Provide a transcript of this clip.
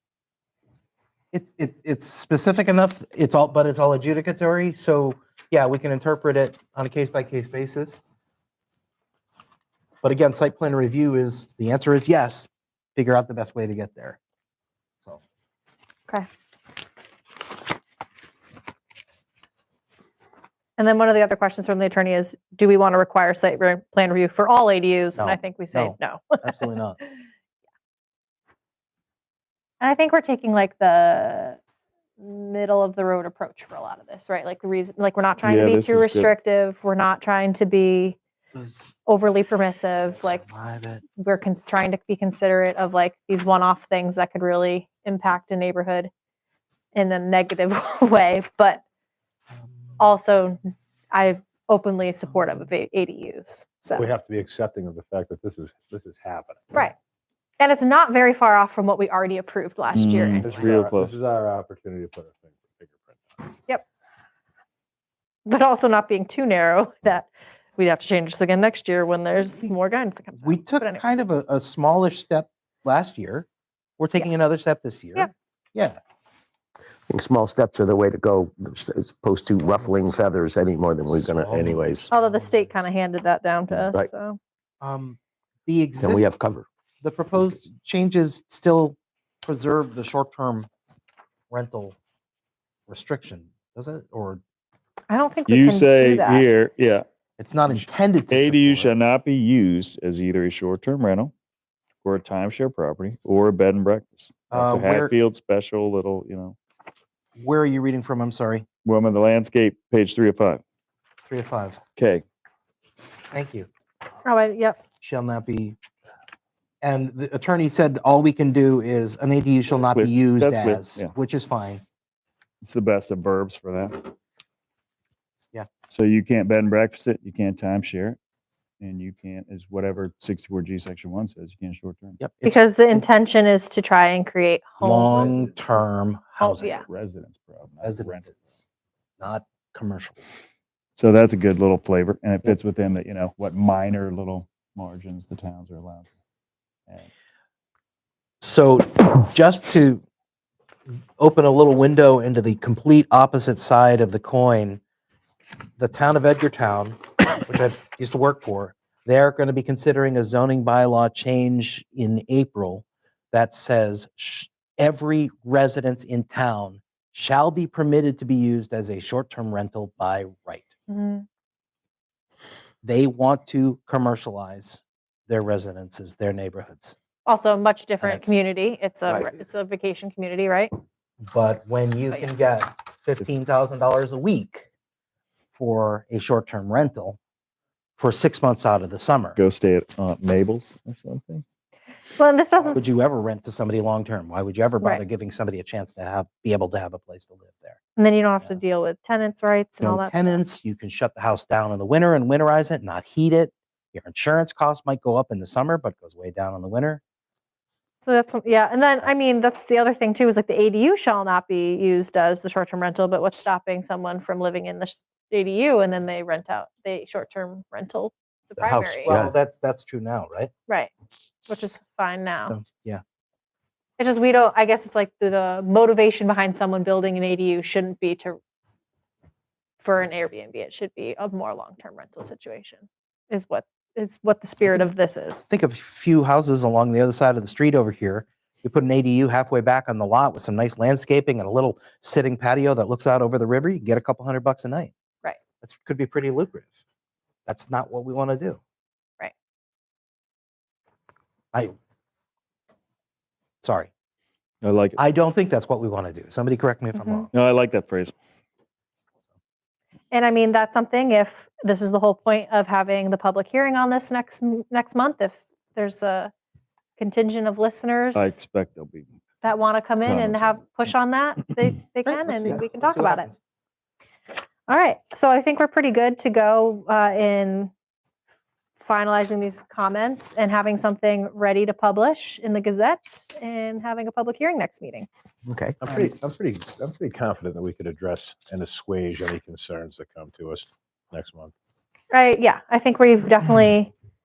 It's, it, it's specific enough, it's all, but it's all adjudicatory, so, yeah, we can interpret it on a case-by-case basis. But again, site plan review is, the answer is yes, figure out the best way to get there. So, Okay. And then one of the other questions from the attorney is, do we want to require site re- plan review for all ADUs? And I No, think we say no. no. absolutely not. And I think we're taking like the middle of the road approach for a lot of this, right? Like the reason, like we're not trying Yeah, to be this too is good. restrictive. We're not trying to be overly permissive. Like we're cons- trying to be considerate of like these one-off things that could really impact a neighborhood in a negative way, but also I openly supportive of A- ADUs. So We have to be accepting of the fact that this is, this is happening. right, and it's not very far off from what we already approved last year. Mm. anyway. This is Real our- close. This is our opportunity to put our finger- fingerprint. on it. but also not being too narrow that we'd have to change this again next year when there's more guidance that comes out. We took anyway. kind of a, a smallish step last year. We're taking another step this year. Yeah. Yeah, think small steps are the way to go, as opposed to ruffling feathers any more than we're gonna Small. anyways. Although the state kind of handed that down to us, Right. so um, the And we existing, have cover. the proposed changes still preserve the short-term rental restriction, does it? Or I don't think we You can do say that. here, yeah, it's not intended to. ADU shall support- not be used as either a short-term rental or a timeshare property or a bed and breakfast. That's Uh, a where- Hatfield special little, you know, Where are you reading from? I'm sorry. woman, the landscape, page three of five. Three of five. Okay. Thank you. Oh, I, yep. Shall not be. And the attorney said all we can do is an ADU shall not be Clear. used That's clear, as, yeah. which is fine. It's the best of verbs for that. Yeah. So you can't bed and breakfast it, you can't timeshare it, and you can't, is whatever sixty-four G section one says, you can't short-term. Yep. it's Because the intention is to try and create home. Long-term housing. Oh, yeah. Residence problem. not rental. Residences, not commercial. So that's a good little flavor and it fits within the, you know, what minor little margins the towns are allowed. to add. So just to open a little window into the complete opposite side of the coin, the town of Edgartown, which I used to work for, they're going to be considering a zoning bylaw change in April that says sh- every residence in town shall be permitted to be used as a short-term rental by right. Mhm. They want to commercialize their residences, their neighborhoods. Also, a much different it's- community. It's a Right. re- it's a vacation community, right? But when you But yeah. can get fifteen thousand dollars a week for a short-term rental for six months out of the summer, Go stay at Aunt Mabel's or something. Well, and this doesn't. would you ever rent to somebody long-term? Why would you ever Right. bother giving somebody a chance to have, be able to have a place to live there? and then you don't have to yeah. deal with tenants' rights and all No that. tenants, you can shut the house down in the winter and winterize it, not heat it. Your insurance costs might go up in the summer, but goes way down in the winter. So that's some- yeah. And then I mean, that's the other thing too is like the ADU shall not be used as the short-term rental. But what's stopping someone from living in the sh- ADU and then they rent out the short-term rental the, The house- primary, Well, that's, that's true now, right? right? Which is fine now. So, Yeah, It's just we don't. I guess it's like the, the motivation behind someone building an ADU shouldn't be to for an Airbnb. It should be a more long term rental situation. Is what is what the spirit of this is. think of a few houses along the other side of the street over here. You put an ADU halfway back on the lot with some nice landscaping and a little sitting patio that looks out over the river, you can get a couple hundred bucks a night. Right. That could be pretty lucrative. That's not what we want to do. Right. I, sorry, I like it. I don't think that's what we want to do. Somebody correct me if I'm Mhm. wrong. No, I like that phrase. And I mean that's something. If this is the whole point of having the public hearing on this next m- next month, if there's a contingent of listeners I expect there'll be. that want to come in and comments Mm-hmm. on have push on that, they they Right, can, let's see. and we can Let's talk see what about it. happens. All right, so I think we're pretty good to go uh, in finalizing these comments and having something ready to publish in the Gazette and having a public hearing next meeting. Okay. I'm pretty, I'm pretty, I'm pretty confident that we could address and assuage any concerns that come to us next month. Right, yeah, I think we've definitely